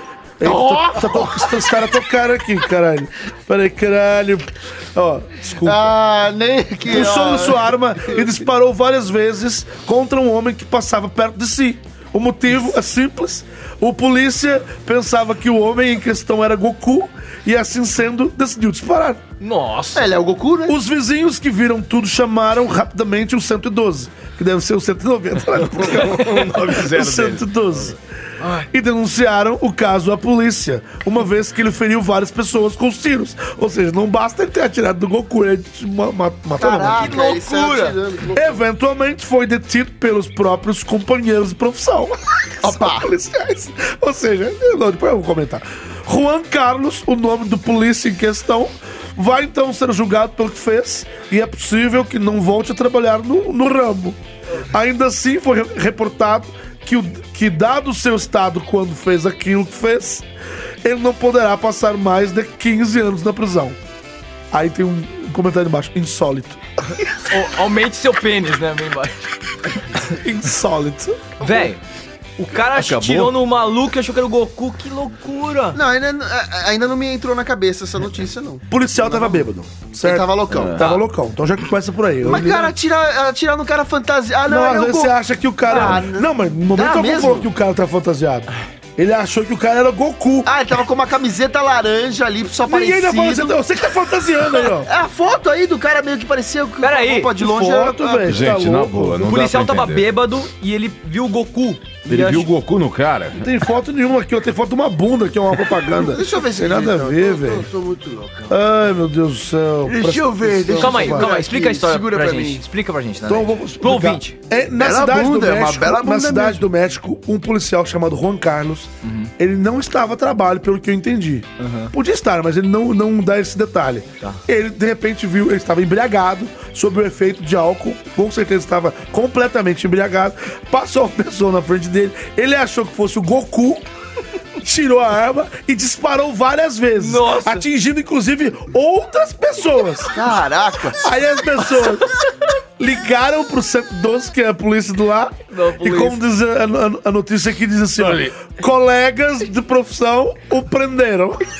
Eita, tá to- os caras tocaram aqui, caralho. Peraí, caralho. Ó, desculpa Ah, nem que. puxou ó. da sua arma e disparou várias vezes contra um homem que passava perto de si. O motivo é simples. O polícia pensava que o homem em questão era Goku e, assim sendo, decidiu disparar. Nossa. Ele é o Goku, né? Os vizinhos que viram tudo chamaram rapidamente o 112, que deve ser o 190. né? o 112. E denunciaram o caso à polícia, uma vez que ele feriu várias pessoas com os tiros. Ou seja, não basta ele ter atirado do Goku, ele ma- ma- matou né? todo mundo. Caraca, ele saiu loucura. atirando, que loucura. Eventualmente foi detido pelos próprios companheiros de profissão. Opa. policiais. Ou seja, eu não- depois eu vou comentar. Juan Carlos, o nome do polícia em questão, vai então ser julgado pelo que fez e é possível que não volte a trabalhar no, no ramo. Ainda assim, foi re- reportado que, o, que, dado o seu estado quando fez aquilo que fez, ele não poderá passar mais de 15 anos na prisão. Aí tem um comentário embaixo: insólito. Ô, aumente seu pênis, né? Bem embaixo. Insólito. Velho, o cara tirou no maluco e achou que era o Goku. Que loucura. Não, é, ainda, a- ainda não me entrou na cabeça essa notícia, não. O policial tava bêbado. Certo? Ele tava loucão. Tava loucão. Então já começa por aí. Eu Mas, li- cara, atirar, atirar no cara fantasia. Ah, não, não, às era o vezes Goku. você acha que o cara. é um- Ah, não. mas no momento Dá algum mesmo? falou que o cara tá fantasiado. Ele achou que o cara era Goku. Ah, ele tava com uma camiseta laranja ali, só Ninguém parecido. tá falando assim, você que tá fantasiando aí, ó. É a foto aí do cara meio que parecia com Pera aí, roupa de longe. Foto, era... velho. Gente, tá na louco. boa, não O dá policial pra tava entender. bêbado e ele viu o Goku. Ele viu o achou- Goku no cara? Não tem foto nenhuma aqui, ó. Tem foto de uma bunda que é uma propaganda. Deixa eu ver se então. Tem nada a ver, velho. Tô muito louco. Ai, meu Deus do céu. Deixa eu ver, deixa eu Calma aí, Deixa eu calma ver aí. Explica a aqui, história segura pra, pra gente. mim. Explica pra gente, né? Então vamos Pro ouvinte. É, na Bela cidade bunda, é do uma México, bela bunda na cidade do México, um policial chamado Juan Carlos, Uhum. ele não estava a trabalho, pelo que eu entendi. Podia estar, mas ele não, não dá esse detalhe. Tá. Ele, de repente, viu, ele estava embriagado, sob o efeito de álcool, com certeza estava completamente embriagado, passou uma pessoa na frente dele, ele achou que fosse o Goku, tirou a arma e disparou várias vezes, Nossa. atingindo, inclusive, outras pessoas. Caraca. Aí as pessoas ligaram pro 112, que é a polícia do lá. Não, a e polícia. como diz a, a- a notícia aqui, diz assim: ó, colegas de profissão o prenderam.